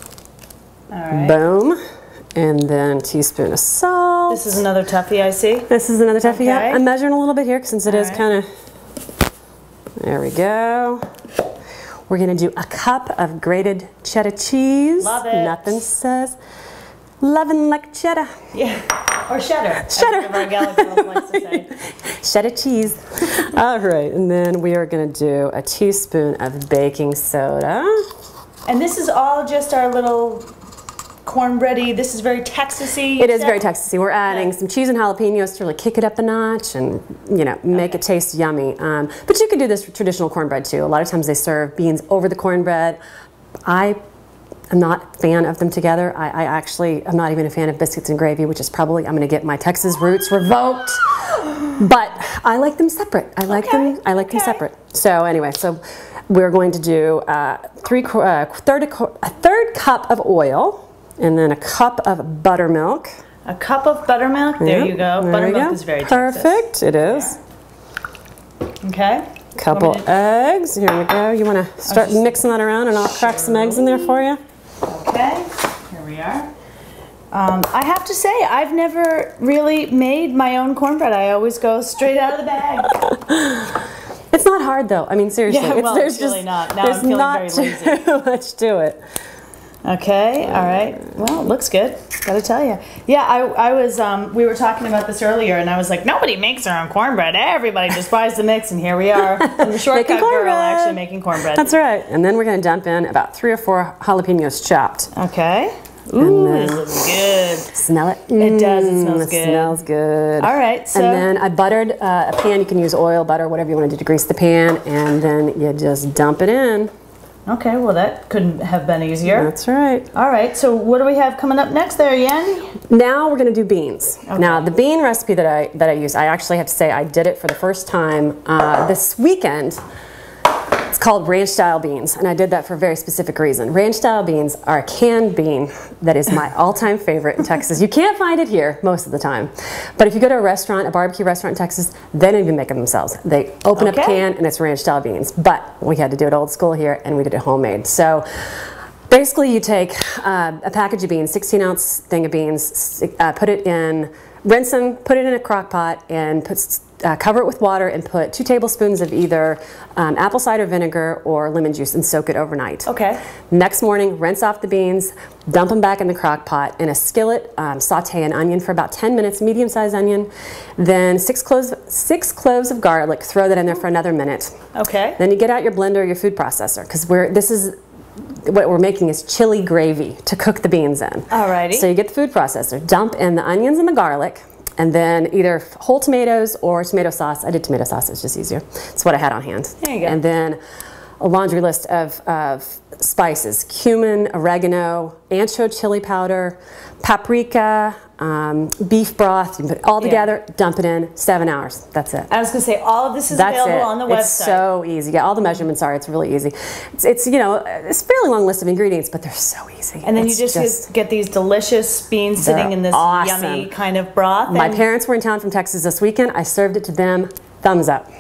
All right. Boom. And then teaspoon of salt. This is another toughie I see. This is another toughie. Yeah, Okay. I'm measuring a little bit here since it is Alright. kind of. There we go. We're gonna do a cup of grated cheddar cheese. Love it. Nothing says loving like cheddar. Yeah. Or cheddar. Cheddar. As one of our Gala girls likes to say. Cheddar cheese. All right, and then we are gonna do a teaspoon of baking soda. And this is all just our little cornbready. This is very Texasy. It is said? very Texasy. We're adding Okay. some cheese and jalapenos to really kick it up a notch and you know make it taste yummy. Um, but you can do this with traditional cornbread too. A lot of times they serve beans over the cornbread. I am not a fan of them together. I, I actually am not even a fan of biscuits and gravy, which is probably I'm going to get my Texas roots revoked. But I like them separate. I like them. I like them separate. So anyway, so we're going to do uh, three uh, third a, a third cup of oil, and then a cup of buttermilk. A cup of buttermilk. There Yep, you go. there Buttermilk go. is very Texas. perfect. It is. Okay. Couple eggs. Here we go. You want to start just- mixing that around, and I'll crack some eggs in there for you. Okay. Here we are. Um, I have to say, I've never really made my own cornbread. I always go straight out of the bag. It's not hard though. I mean, seriously, Yeah, it's, there's it's really just not. Now there's I'm feeling not very lazy. too much to it. Okay, all right. Well, it looks good. Gotta tell you. Yeah, I, I was. Um, we were talking about this earlier, and I was like, nobody makes their own cornbread. Everybody just buys the mix, and here we are. I'm the shortcut Making girl, actually making cornbread. That's right. And then we're going to dump in about three or four jalapenos chopped. okay. Ooh, this looks good. Smell it? It does, it smells it good. smells good. All right, so- and then I buttered uh, a pan. You can use oil, butter, whatever you want to do to grease the pan, and then you just dump it in. Okay, well that couldn't have been easier. That's right. All right, so what do we have coming up next there, Jen? Now we're going to do beans. Now the bean recipe that I that I use, I actually have to say I did it for the first time uh, this weekend. It's called ranch style beans, and I did that for a very specific reason. Ranch style beans are a canned bean that is my all-time favorite in Texas. You can't find it here most of the time, but if you go to a restaurant, a barbecue restaurant in Texas, they don't even make them themselves. They open up a can and it's ranch style beans. But we had to do it old school here, and we did it homemade. So. Basically, you take uh, a package of beans, 16 ounce thing of beans, uh, put it in, rinse them, put it in a crock pot, and put, uh, cover it with water and put two tablespoons of either um, apple cider vinegar or lemon juice and soak it overnight. Okay. Next morning, rinse off the beans, dump them back in the crock pot. In a skillet, um, saute an onion for about 10 minutes, medium sized onion. Then six cloves, six cloves of garlic, throw that in there for another minute. Okay. Then you get out your blender, your food processor, because we're this is what we're making is chili gravy to cook the beans in. Alrighty. So you get the food processor, dump in the onions and the garlic, and then either whole tomatoes or tomato sauce. I did tomato sauce; it's just easier. It's what I had on hand. There you go. And then a laundry list of, of spices: cumin, oregano, ancho chili powder, paprika, um, beef broth. You can put it all Yeah. together, dump it in. Seven hours. That's it. I was gonna say all of this is That's available it. on the website. It's so easy. Yeah, all the measurements are. It's really easy. It's, it's you know it's a fairly long list of ingredients, but they're so easy. and then It's you just, get these delicious beans sitting in this awesome. yummy kind of broth. My parents were in town from Texas this weekend. I served it to them. Thumbs up.